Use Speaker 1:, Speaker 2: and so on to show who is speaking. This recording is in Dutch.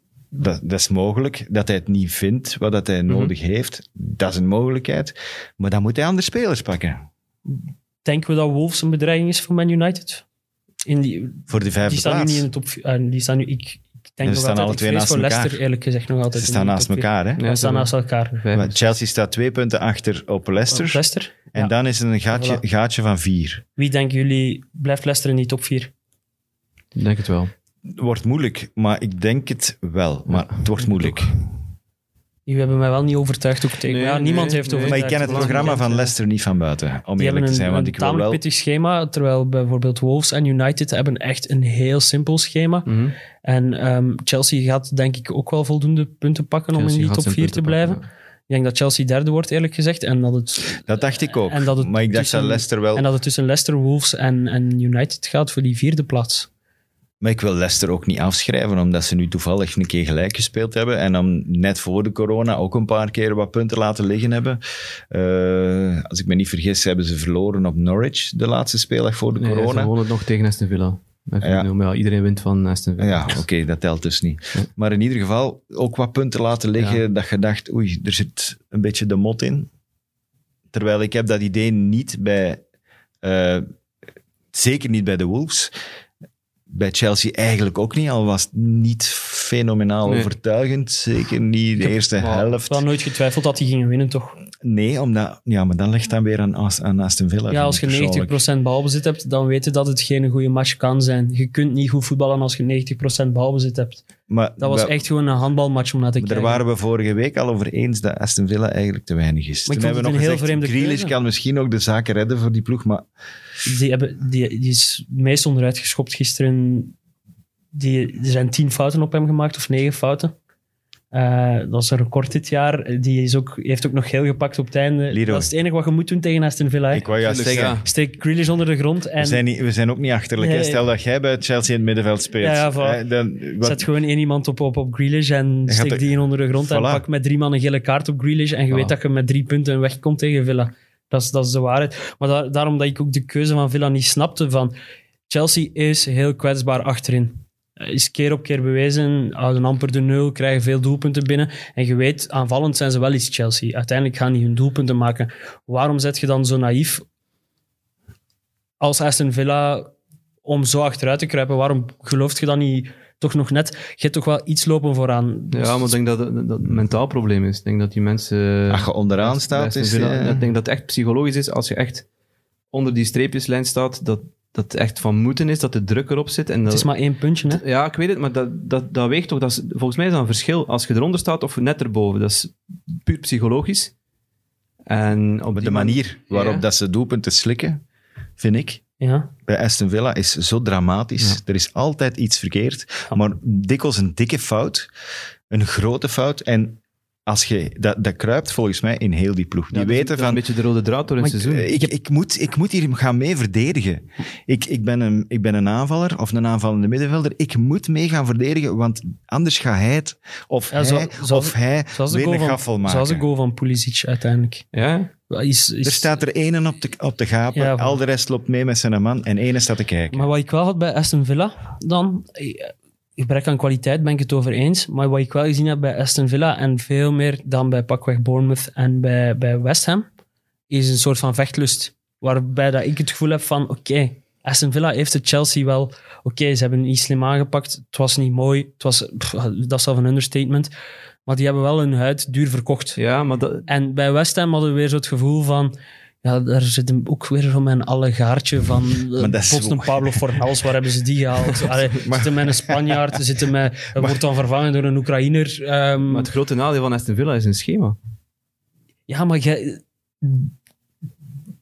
Speaker 1: Dat, dat is mogelijk, dat hij het niet vindt wat dat hij
Speaker 2: Mhm.
Speaker 1: nodig heeft. Dat is een mogelijkheid. Maar dan moet hij andere spelers pakken.
Speaker 2: denken we dat Wolves een bedreiging is voor Man United? In die,
Speaker 1: Voor de vijfde
Speaker 2: die staan nu
Speaker 1: plaats.
Speaker 2: niet in de top... eh, die staan nu... Ik, ik
Speaker 1: ze
Speaker 2: denk nog
Speaker 1: staan
Speaker 2: altijd,
Speaker 1: alle
Speaker 2: ik
Speaker 1: twee
Speaker 2: vrees
Speaker 1: naast
Speaker 2: voor
Speaker 1: elkaar.
Speaker 2: Leicester, eerlijk gezegd, nog altijd.
Speaker 1: Ze
Speaker 2: in
Speaker 1: staan
Speaker 2: de
Speaker 1: naast
Speaker 2: top vier.
Speaker 1: elkaar. Hè?
Speaker 3: Ja,
Speaker 2: Ze staan
Speaker 3: zo-
Speaker 2: naast elkaar. Eh,
Speaker 3: vijf.
Speaker 1: Want Chelsea staat twee punten achter op Leicester.
Speaker 2: Leicester.
Speaker 1: En
Speaker 2: ja.
Speaker 1: dan is het een gaatje,
Speaker 2: Voilà.
Speaker 1: gaatje van vier.
Speaker 2: Wie denken jullie, blijft Leicester in die top 4?
Speaker 3: Ik denk het wel.
Speaker 1: Wordt moeilijk, maar ik denk het wel. Maar het wordt moeilijk.
Speaker 2: Jullie hebben mij wel niet overtuigd ook tegen.
Speaker 3: Nee,
Speaker 2: ja, niemand
Speaker 3: nee,
Speaker 2: heeft
Speaker 3: nee.
Speaker 1: Maar
Speaker 2: overtuigd.
Speaker 1: ik ken het programma van Leicester niet van buiten, om eerlijk
Speaker 2: Die hebben
Speaker 1: te
Speaker 2: een,
Speaker 1: zijn. Want
Speaker 2: een
Speaker 1: ik wil
Speaker 2: tamelijk
Speaker 1: wel...
Speaker 2: pittig schema, terwijl bijvoorbeeld Wolves en United hebben echt een heel simpel schema.
Speaker 3: Mhm.
Speaker 2: En ehm, Chelsea gaat denk ik ook wel voldoende punten pakken om in
Speaker 3: Chelsea
Speaker 2: die
Speaker 3: gaat
Speaker 2: top
Speaker 3: zijn
Speaker 2: 4 te
Speaker 3: punten
Speaker 2: blijven.
Speaker 3: pakken,
Speaker 2: Ik denk dat Chelsea derde wordt, eerlijk gezegd. En dat het,
Speaker 1: Dat dacht ik ook.
Speaker 2: En dat het
Speaker 1: maar ik dacht
Speaker 2: tussen-
Speaker 1: dat Leicester wel...
Speaker 2: en dat het tussen Leicester, Wolves en, en United gaat voor die vierde plaats.
Speaker 1: Maar ik wil Leicester ook niet afschrijven, omdat ze nu toevallig een keer gelijk gespeeld hebben. En dan net voor de corona ook een paar keer wat punten laten liggen hebben. Eh, als ik me niet vergis, hebben ze verloren op Norwich de laatste speeldag voor de
Speaker 3: Nee,
Speaker 1: corona.
Speaker 3: Ze wonnen nog tegen Aston Villa. Met
Speaker 1: Ja.
Speaker 3: 4-0, maar ja, iedereen wint van Aston Villa.
Speaker 1: Ja, oké, dat telt dus niet. Maar in ieder geval ook wat punten laten liggen
Speaker 3: Ja.
Speaker 1: dat je dacht, oei, er zit een beetje de mot in. Terwijl ik heb dat idee niet bij, eh, zeker niet bij de Wolves. Bij Chelsea eigenlijk ook niet, al was het niet fenomenaal
Speaker 3: Nee.
Speaker 1: overtuigend. Zeker niet de eerste
Speaker 3: wel-
Speaker 2: Ik
Speaker 1: helft.
Speaker 2: heb wel nooit getwijfeld dat die gingen winnen, toch?
Speaker 1: Nee, omdat, ja, maar dan ligt dan weer aan, As- aan Aston Villa.
Speaker 2: Ja,
Speaker 1: vind
Speaker 2: als
Speaker 1: ik
Speaker 2: je
Speaker 1: persoonlijk.
Speaker 2: 90% balbezit hebt, dan weten dat het geen goede match kan zijn. Je kunt niet goed voetballen als je 90% balbezit hebt.
Speaker 1: Maar
Speaker 2: Dat was
Speaker 1: we-
Speaker 2: echt gewoon een handbalmatch om naar te
Speaker 1: Maar
Speaker 2: kijken.
Speaker 1: daar waren we vorige week al over eens dat Aston Villa eigenlijk te weinig is.
Speaker 2: Maar ik
Speaker 1: Toen
Speaker 2: vond
Speaker 1: hebben we nog
Speaker 2: het een heel
Speaker 1: gezegd,
Speaker 2: vreemde
Speaker 1: Grealish
Speaker 2: keuze.
Speaker 1: kan misschien ook de zaken redden voor die ploeg, maar
Speaker 2: Die, hebben, die, die is meest onderuit geschopt gisteren. Die, er zijn tien fouten op hem gemaakt, of negen fouten. Eh, dat is een record dit jaar. Die is ook, heeft ook nog geel gepakt op het einde.
Speaker 1: Leroy.
Speaker 2: Dat is het enige wat je moet doen tegen Aston Villa. hè.
Speaker 1: ik wou juist
Speaker 3: Tuurlijk,
Speaker 1: zeggen,
Speaker 3: ja.
Speaker 2: Steek Grealish onder de grond en
Speaker 1: we, zijn niet, we zijn ook niet achterlijk. hè.
Speaker 2: Nee.
Speaker 1: Stel dat jij bij Chelsea in het middenveld speelt.
Speaker 2: Ja, ja, voilà.
Speaker 1: hè, dan, wat-
Speaker 2: zet gewoon één iemand op, op, op Grealish en
Speaker 1: gaat
Speaker 2: steek
Speaker 1: er-
Speaker 2: die in onder de grond en
Speaker 1: Voilà.
Speaker 2: pak met drie man een gele kaart op Grealish en je
Speaker 3: Voilà.
Speaker 2: weet dat je met drie punten wegkomt tegen Villa. Dat is, dat is de waarheid. Maar da- daarom dat ik ook de keuze van Villa niet snapte van Chelsea is heel kwetsbaar achterin. Eh, Is keer op keer bewezen, houden amper de nul, krijgen veel doelpunten binnen. En je weet, aanvallend zijn ze wel iets Chelsea. Uiteindelijk gaan die hun doelpunten maken. Waarom zet je dan zo naïef als Aston Villa om zo achteruit te kruipen? Waarom gelooft je dan niet toch nog net? Je hebt toch wel iets lopen vooraan. Dus
Speaker 3: Ja,
Speaker 1: Dus-
Speaker 3: maar ik denk dat dat dat een mentaal probleem is. Ik denk dat die mensen... eh,
Speaker 1: als je onderaan staat,
Speaker 3: Aston
Speaker 1: is...
Speaker 3: Villa-
Speaker 1: eh,
Speaker 3: Ik denk dat het echt psychologisch is. Als je echt onder die streepjeslijn staat, dat dat het echt van moeten is, dat de druk erop zit. En dat,
Speaker 2: Het is maar één puntje, hè?
Speaker 3: Ja, ik weet het, maar dat, dat, dat weegt toch. Dat is, volgens mij is dat een verschil als je eronder staat of net erboven. Dat is puur psychologisch. En op
Speaker 1: met
Speaker 3: die
Speaker 1: de manier waarop
Speaker 3: Ja.
Speaker 1: dat ze doelpunten slikken, vind ik.
Speaker 2: Ja.
Speaker 1: bij Aston Villa is zo dramatisch.
Speaker 3: Ja.
Speaker 1: Er is altijd iets verkeerd. Maar dikwijls een dikke fout. Een grote fout. En als je, dat, dat kruipt volgens mij in heel die ploeg. Die
Speaker 3: Ja, dat is- dat
Speaker 1: weten
Speaker 3: is
Speaker 1: van...
Speaker 3: Een beetje de rode draad door hun
Speaker 2: Maar ik-
Speaker 3: seizoen.
Speaker 1: Ik, ik, moet, ik moet hier gaan mee verdedigen. Ik, ik, ben een, ik ben een aanvaller of een aanvallende middenvelder. Ik moet mee gaan verdedigen, want anders gaat hij het of
Speaker 2: Ja, zo-
Speaker 1: hij,
Speaker 2: zoals-
Speaker 1: of hij
Speaker 2: Zoals de,
Speaker 1: weer
Speaker 2: goal
Speaker 1: een
Speaker 2: van,
Speaker 1: gaffel maken.
Speaker 2: zoals de goal van Pulisic uiteindelijk.
Speaker 1: eh,
Speaker 3: Ja?
Speaker 2: Is, is,
Speaker 1: Er staat er één op te, op te gapen,
Speaker 2: Ja, van-
Speaker 1: al de rest loopt mee met zijn man en één staat te kijken.
Speaker 2: Maar wat ik wel had bij Aston Villa dan, eh, gebrek aan kwaliteit ben ik het over eens, maar wat ik wel gezien heb bij Aston Villa en veel meer dan bij pakweg Bournemouth en bij, bij West Ham, is een soort van vechtlust. Waarbij dat ik het gevoel heb van, oké, Aston Villa heeft het Chelsea wel... Oké, ze hebben het niet slim aangepakt. Het was niet mooi. Het was, pff, dat is zelf een understatement. Maar die hebben wel hun huid duur verkocht.
Speaker 3: ja, maar dat,
Speaker 2: En bij West Ham hadden we weer zo het gevoel van... Ja, daar zit hem ook weer van mijn allegaartje van...
Speaker 1: dat
Speaker 2: eh,
Speaker 1: is
Speaker 2: Boston
Speaker 1: wel-
Speaker 2: Pablo Fornals, waar hebben ze die gehaald? Allee, zitten met een Spanjaard, zitten met, hij wordt dan vervangen door een Oekraïner. ehm,
Speaker 3: maar het grote nadeel van Aston Villa is hun schema.
Speaker 2: ja, maar jij...